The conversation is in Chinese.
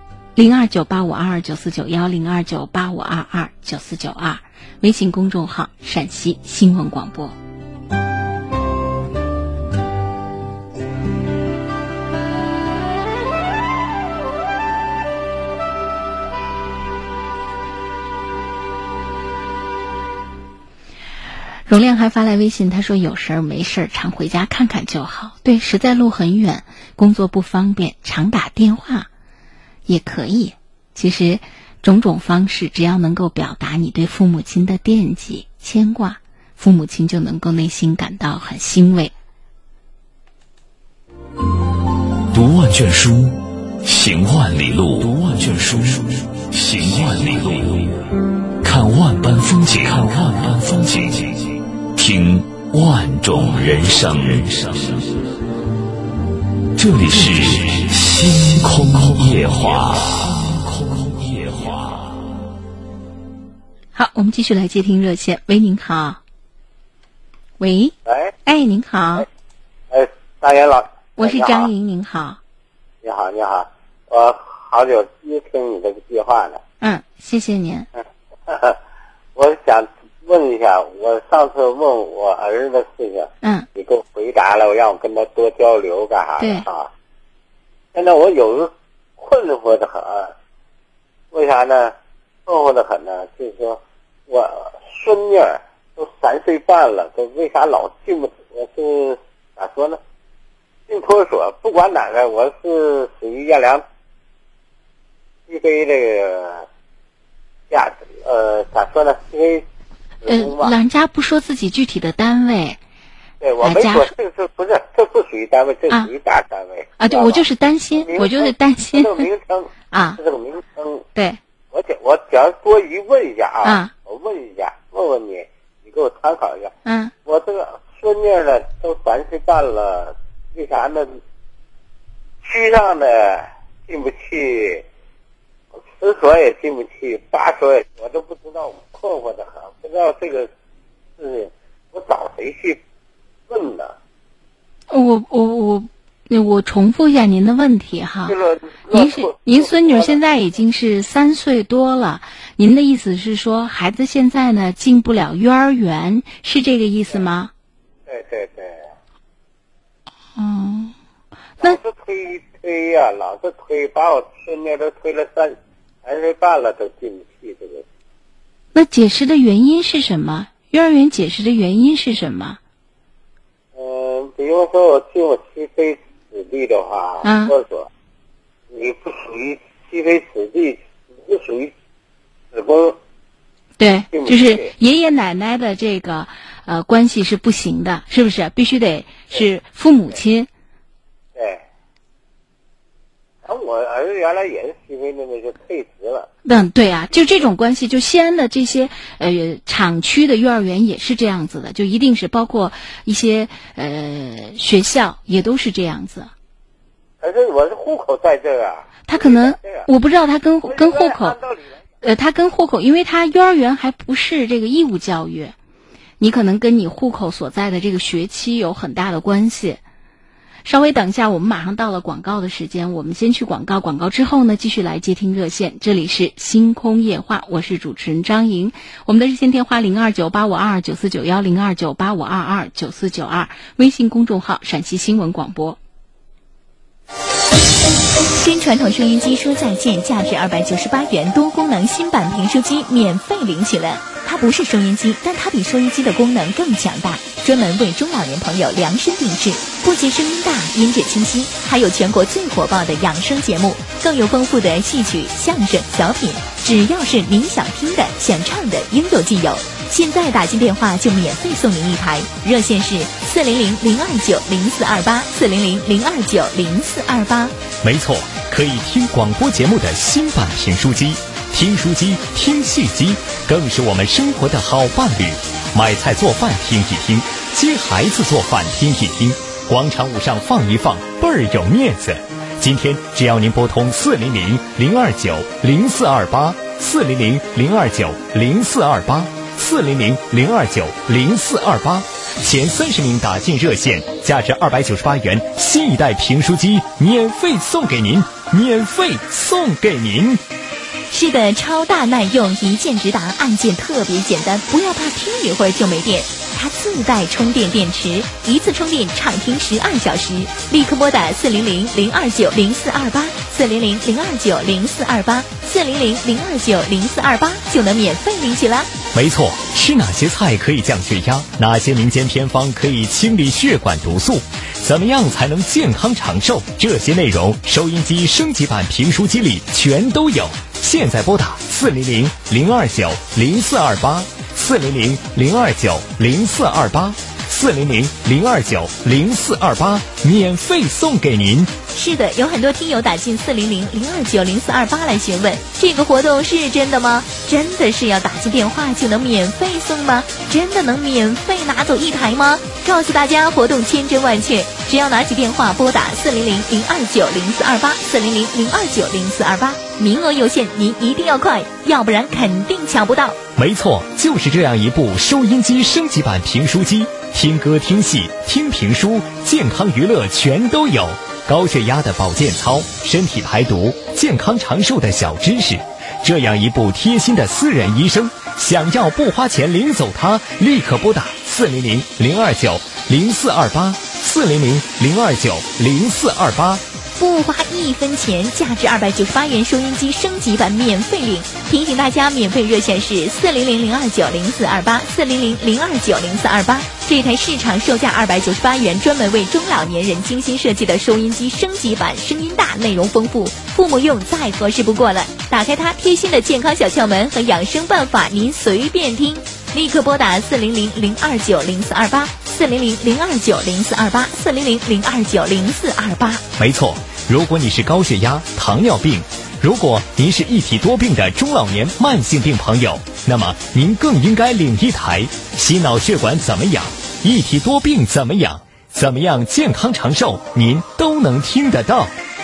零二九八五二二九四九幺零二九八五二二九四九二，微信公众号陕西新闻广播。荣亮还发来微信，他说：“有事儿没事儿，常回家看看就好。对，实在路很远，工作不方便，常打电话也可以。其实，种种方式，只要能够表达你对父母亲的惦记、牵挂，父母亲就能够内心感到很欣慰。读万卷书，行万里路；读万卷书，行万里路。看万般风景，看万般风景。”听万种人生，这里是星空夜话。星空夜话。好，我们继续来接听热线。喂，您好。喂。喂。哎，您好。哎，大岩老。我是张莹，您好。你好，你好。我好久没听你这个电话了。嗯，谢谢您。嗯，我想。问一下，我上次问我儿子的事情，嗯，你给我回答了，我让我跟他多交流干啥的啊？现在我有时困惑的很，为啥呢？困惑的很呢？就是说我孙女儿都三岁半了，都为啥老进不？我是咋说呢？进托儿所，不管哪个，我是属于亚良一非这个价值，呃，咋说呢？西非。呃，老人家不说自己具体的单位，对我没说，这是不是这不属于单位，这属于大单位啊？对，我就是担心，我就是担心这个名称 啊，这个名称。对，我讲我讲多余问一下啊，我问一下，问问你，你给我参考一下。嗯，我这个孙女呢，都三岁半了，为啥呢？区上呢进不去，十所也进不去，八所也，我都不知道，困惑的很。不知道这个是我找谁去问呢？我我我我重复一下您的问题哈。您是您孙女现在已经是三岁多了，您的意思是说孩子现在呢进不了幼儿园，是这个意思吗？对对对。嗯。老是推推呀，老是推，把我孙女都推了三三岁半了，都进不去这个。那解释的原因是什么？幼儿园解释的原因是什么？嗯，比如说我进我西非子弟的话，或者说你不属于西非子弟，不属于子宫，对，就是爷爷奶奶的这个呃关系是不行的，是不是？必须得是父母亲。对。我儿子原来也是西非那个就退职了。嗯，对啊，就这种关系，就西安的这些呃厂区的幼儿园也是这样子的，就一定是包括一些呃学校也都是这样子。可是我是户口在这儿啊。他可能我不知道他跟跟户口呃，他跟户口，因为他幼儿园还不是这个义务教育，你可能跟你户口所在的这个学期有很大的关系。稍微等一下，我们马上到了广告的时间，我们先去广告，广告之后呢，继续来接听热线。这里是星空夜话，我是主持人张莹，我们的热线电话零二九八五二二九四九幺零二九八五二二九四九二，微信公众号陕西新闻广播。跟传统收音机说再见，价值二百九十八元多功能新版评书机免费领取了。它不是收音机，但它比收音机的功能更强大，专门为中老年朋友量身定制。不仅声音大、音质清晰，还有全国最火爆的养生节目，更有丰富的戏曲、相声、小品。只要是您想听的、想唱的，应有尽有。现在打进电话就免费送您一台，热线是四零零零二九零四二八四零零零二九零四二八。没错，可以听广播节目的新版评书机，听书机、听戏机，更是我们生活的好伴侣。买菜做饭听一听，接孩子做饭听一听，广场舞上放一放，倍儿有面子。今天只要您拨通四零零零二九零四二八四零零零二九零四二八四零零零二九零四二八。前三十名打进热线，价值二百九十八元新一代评书机免费送给您，免费送给您。是的，超大耐用，一键直达，按键特别简单，不要怕听一会儿就没电。它自带充电电池，一次充电畅听十二小时。立刻拨打四零零零二九零四二八四零零零二九零四二八四零零零二九零四二八就能免费领取啦。没错，吃哪些菜可以降血压？哪些民间偏方可以清理血管毒素？怎么样才能健康长寿？这些内容，收音机升级版评书机里全都有。现在拨打四零零零二九零四二八四零零零二九零四二八四零零零二九零四二八，免费送给您。是的，有很多听友打进四零零零二九零四二八来询问这个活动是真的吗？真的是要打进电话就能免费送吗？真的能免费拿走一台吗？告诉大家，活动千真万确，只要拿起电话拨打四零零零二九零四二八四零零零二九零四二八，名额有限，您一定要快，要不然肯定抢不到。没错，就是这样一部收音机升级版评书机，听歌、听戏、听评书，健康娱乐全都有。高血压的保健操，身体排毒、健康长寿的小知识，这样一部贴心的私人医生，想要不花钱领走它，立刻拨打四零零零二九零四二八四零零零二九零四二八。不花一分钱，价值二百九十八元收音机升级版免费领。提醒大家，免费热线是四零零零二九零四二八四零零零二九零四二八。这台市场售价二百九十八元，专门为中老年人精心设计的收音机升级版，声音大，内容丰富，父母用再合适不过了。打开它，贴心的健康小窍门和养生办法，您随便听。立刻拨打四零零零二九零四二八四零零零二九零四二八四零零零二九零四二八。没错，如果你是高血压、糖尿病，如果您是一体多病的中老年慢性病朋友，那么您更应该领一台。心脑血管怎么养？一体多病怎么养？怎么样健康长寿？您都能听得到。